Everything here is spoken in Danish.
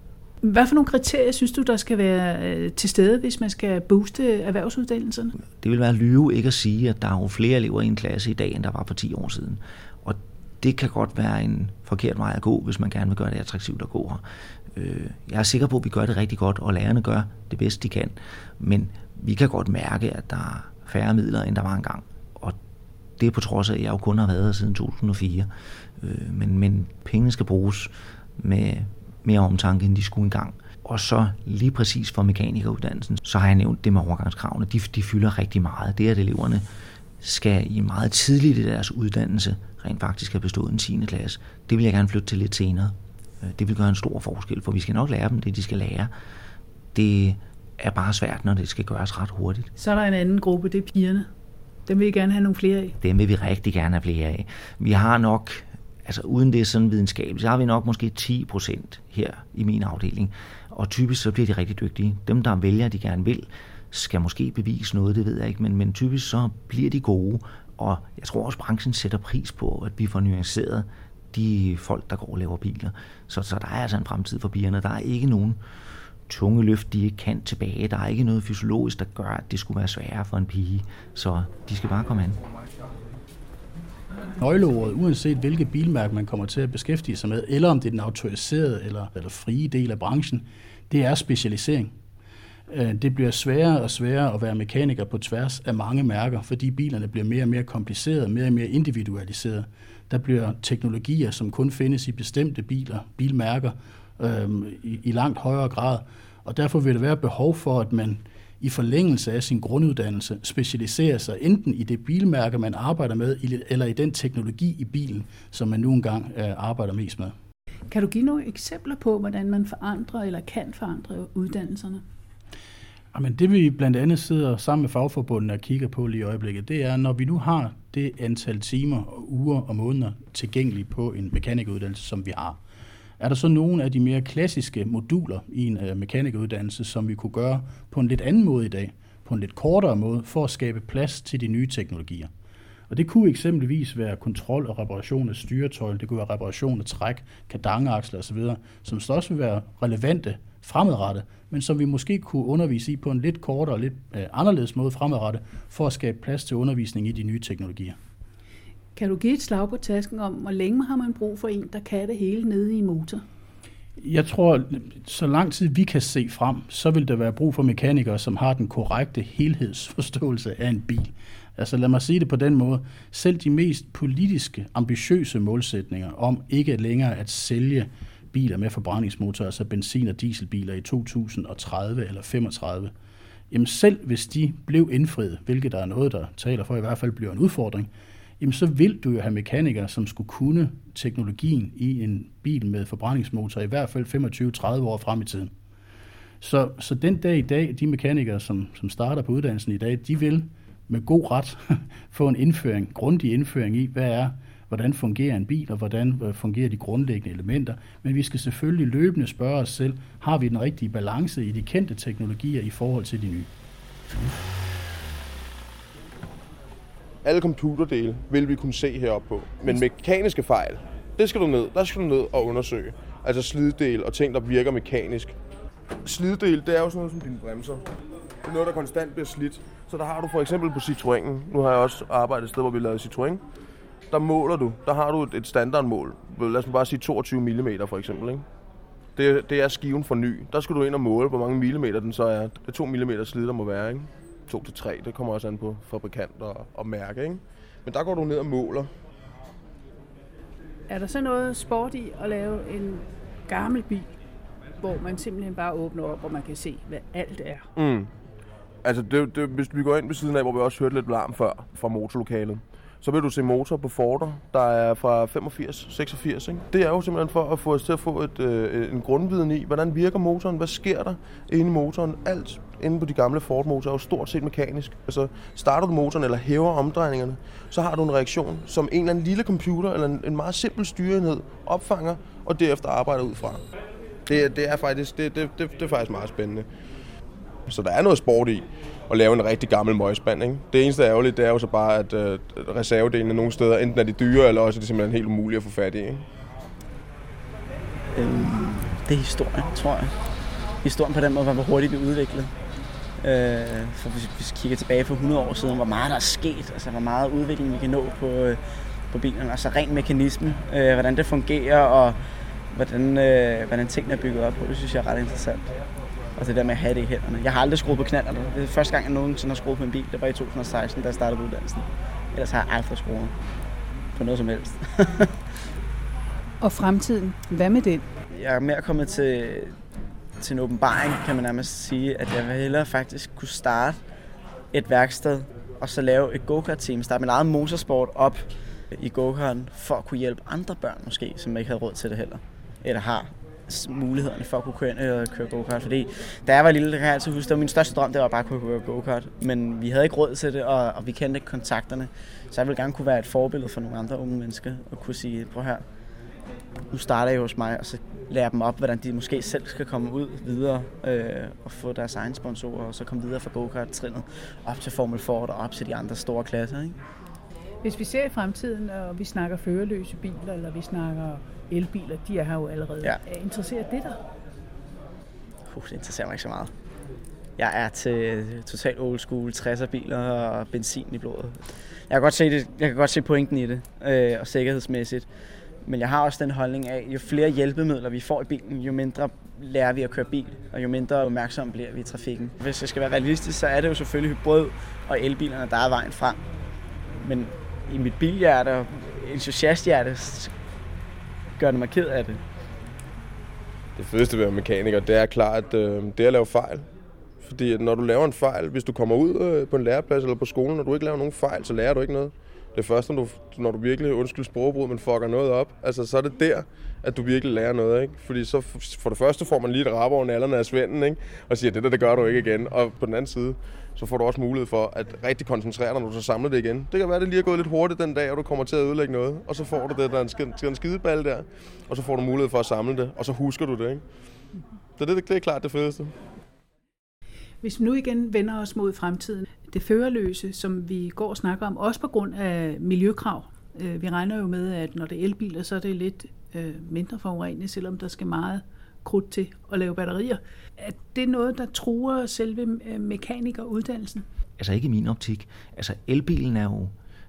Hvad for nogle kriterier synes du, der skal være øh, til stede, hvis man skal booste erhvervsuddannelserne? Det vil være lyve ikke at sige, at der er jo flere elever i en klasse i dag, end der var for 10 år siden. Og det kan godt være en forkert vej at gå, hvis man gerne vil gøre det attraktivt at gå her. Øh, jeg er sikker på, at vi gør det rigtig godt, og lærerne gør det bedste, de kan. Men vi kan godt mærke, at der er færre midler, end der var engang. Det er på trods af, at jeg jo kun har været her siden 2004. Øh, men, men pengene skal bruges med mere omtanke, end de skulle engang. Og så lige præcis for mekanikeruddannelsen, så har jeg nævnt det med overgangskravene. De, de fylder rigtig meget. Det er, at eleverne skal i meget tidligt i deres uddannelse rent faktisk have bestået en 10. klasse. Det vil jeg gerne flytte til lidt senere. Øh, det vil gøre en stor forskel, for vi skal nok lære dem det, de skal lære. Det er bare svært, når det skal gøres ret hurtigt. Så er der en anden gruppe, det er pigerne. Dem vil vi gerne have nogle flere af. Dem vil vi rigtig gerne have flere af. Vi har nok, altså uden det er sådan videnskabeligt, så har vi nok måske 10 procent her i min afdeling. Og typisk så bliver de rigtig dygtige. Dem, der vælger, de gerne vil, skal måske bevise noget, det ved jeg ikke, men, men typisk så bliver de gode, og jeg tror også, branchen sætter pris på, at vi får nuanceret de folk, der går og laver biler. Så, så der er altså en fremtid for bierne. Der er ikke nogen tunge løft, de ikke kan tilbage. Der er ikke noget fysiologisk, der gør, at det skulle være sværere for en pige. Så de skal bare komme an. Nøgleordet, uanset hvilket bilmærke man kommer til at beskæftige sig med, eller om det er den autoriserede eller, eller frie del af branchen, det er specialisering. Øh, det bliver sværere og sværere at være mekaniker på tværs af mange mærker, fordi bilerne bliver mere og mere komplicerede, mere og mere individualiserede. Der bliver teknologier, som kun findes i bestemte biler, bilmærker, øhm, i, i langt højere grad. Og derfor vil der være behov for, at man i forlængelse af sin grunduddannelse specialiserer sig enten i det bilmærke, man arbejder med, eller i den teknologi i bilen, som man nu engang øh, arbejder mest med. Kan du give nogle eksempler på, hvordan man forandrer eller kan forandre uddannelserne? Jamen, det vi blandt andet sidder sammen med fagforbundene og kigger på lige i øjeblikket, det er, når vi nu har det antal timer, og uger og måneder tilgængelige på en mekanikeruddannelse, som vi har, er der så nogle af de mere klassiske moduler i en øh, mekanikeruddannelse, som vi kunne gøre på en lidt anden måde i dag, på en lidt kortere måde, for at skabe plads til de nye teknologier? Og det kunne eksempelvis være kontrol og reparation af styretøj, det kunne være reparation af træk, kadangeaksler osv., som så også vil være relevante fremadrettet, men som vi måske kunne undervise i på en lidt kortere og lidt øh, anderledes måde fremadrettet, for at skabe plads til undervisning i de nye teknologier. Kan du give et slag på tasken om, hvor længe har man brug for en, der kan det hele nede i motor? Jeg tror, så lang tid vi kan se frem, så vil der være brug for mekanikere, som har den korrekte helhedsforståelse af en bil. Altså lad mig sige det på den måde. Selv de mest politiske, ambitiøse målsætninger om ikke længere at sælge biler med forbrændingsmotor, altså benzin- og dieselbiler i 2030 eller 35, jamen selv hvis de blev indfriet, hvilket der er noget, der taler for i hvert fald bliver en udfordring, jamen så vil du jo have mekanikere, som skulle kunne teknologien i en bil med forbrændingsmotor i hvert fald 25-30 år frem i tiden. Så, så den dag i dag, de mekanikere, som, som starter på uddannelsen i dag, de vil med god ret få en indføring, grundig indføring i, hvad er, hvordan fungerer en bil, og hvordan øh, fungerer de grundlæggende elementer. Men vi skal selvfølgelig løbende spørge os selv, har vi den rigtige balance i de kendte teknologier i forhold til de nye? Alle computerdele vil vi kunne se heroppe på. Men mekaniske fejl, det skal du ned. Der skal du ned og undersøge. Altså sliddel og ting, der virker mekanisk. Sliddel, det er jo sådan noget som dine bremser. Det er noget, der konstant bliver slidt. Så der har du for eksempel på Citroën'en, nu har jeg også arbejdet et sted, hvor vi lavede Citroën, der måler du, der har du et, et standardmål. Lad os bare sige 22 mm for eksempel. Ikke? Det, det er skiven for ny. Der skal du ind og måle, hvor mange millimeter den så er. Det er 2 mm slid, der må være. Ikke? 2 til 3, det kommer også an på fabrikant og, og mærke. Ikke? Men der går du ned og måler. Er der så noget sport i at lave en gammel bil, hvor man simpelthen bare åbner op, og man kan se, hvad alt er? Mm. Altså, det, det, hvis vi går ind ved siden af, hvor vi også hørte lidt larm før fra motorlokalet, så vil du se motor på Forder, der er fra 85, 86. Ikke? Det er jo simpelthen for at få os til at få et, øh, en grundviden i, hvordan virker motoren, hvad sker der inde i motoren. Alt inde på de gamle Ford-motorer er jo stort set mekanisk. Altså, starter du motoren eller hæver omdrejningerne, så har du en reaktion, som en eller anden lille computer eller en, en meget simpel styreenhed opfanger, og derefter arbejder ud fra. Det, det er faktisk det, det, det, det er faktisk meget spændende. Så der er noget sport i at lave en rigtig gammel møgspand. Ikke? Det eneste ærgerlige, det er jo så bare, at øh, reservedelene nogle steder, enten er de dyre, eller også er det simpelthen helt umuligt at få fat i. Ikke? Øhm, det er historien, tror jeg. Historien på den måde var, hvor hurtigt det udviklede. Øh, for hvis vi kigger tilbage for 100 år siden, hvor meget der er sket, altså hvor meget udvikling vi kan nå på, øh, på bilerne, altså ren mekanisme, øh, hvordan det fungerer, og hvordan, øh, hvordan tingene er bygget op på, det synes jeg er ret interessant. Og det der med at have det i hænderne. Jeg har aldrig skruet på knallerne. Det er første gang, jeg nogensinde har skruet på en bil. Det var i 2016, da jeg startede uddannelsen. Ellers har jeg aldrig skruet på noget som helst. og fremtiden, hvad med den? Jeg er mere kommet til, til en åbenbaring, kan man nærmest sige, at jeg vil hellere faktisk kunne starte et værksted, og så lave et go-kart-team, starte mit eget motorsport op i go for at kunne hjælpe andre børn måske, som ikke havde råd til det heller, eller har mulighederne for at kunne køre ind og køre go-kart. Fordi da jeg var lille, kan jeg altid huske, det var min største drøm, det var bare at kunne køre go-kart. Men vi havde ikke råd til det, og, og vi kendte ikke kontakterne. Så jeg ville gerne kunne være et forbillede for nogle andre unge mennesker, og kunne sige, prøv her, nu starter jeg hos mig, og så lærer dem op, hvordan de måske selv skal komme ud videre øh, og få deres egen sponsorer, og så komme videre fra go-kart-trinnet op til Formel Ford og op til de andre store klasser. Ikke? Hvis vi ser i fremtiden, og vi snakker førerløse biler, eller vi snakker elbiler, de er her jo allerede. Ja. Interesserer det dig? Uh, det interesserer mig ikke så meget. Jeg er til totalt old school 60'er biler og benzin i blodet. Jeg kan godt se, det, jeg kan godt se pointen i det, øh, og sikkerhedsmæssigt. Men jeg har også den holdning af, jo flere hjælpemidler vi får i bilen, jo mindre lærer vi at køre bil, og jo mindre opmærksom bliver vi i trafikken. Hvis det skal være realistisk, så er det jo selvfølgelig hybrid og elbilerne, der er vejen frem. Men i mit bilhjerte og entusiasthjerte gør det mig ked af det. Det fedeste ved at være mekaniker, det er klart, at øh, det er at lave fejl. Fordi at når du laver en fejl, hvis du kommer ud øh, på en læreplads eller på skolen, og du ikke laver nogen fejl, så lærer du ikke noget. Det første, når du, når du virkelig, undskyld sprogbrud, men fucker noget op, altså så er det der, at du virkelig lærer noget, ikke? Fordi så for det første får man lige et rap over nallerne af svenden, ikke? Og siger, det der, det gør du ikke igen. Og på den anden side, så får du også mulighed for at rigtig koncentrere dig, når du så samler det igen. Det kan være, at det lige er gået lidt hurtigt den dag, og du kommer til at ødelægge noget. Og så får du det, der er en, skid, en skideball der, og så får du mulighed for at samle det, og så husker du det, ikke? Så det, det er klart det fedeste. Hvis vi nu igen vender os mod fremtiden, det førerløse, som vi går og snakker om, også på grund af miljøkrav. Øh, vi regner jo med, at når det er elbiler, så er det lidt øh, mindre forurenet, selvom der skal meget krudt til at lave batterier. Er det noget, der truer selve øh, mekanikeruddannelsen? Altså ikke i min optik. Altså elbilen er jo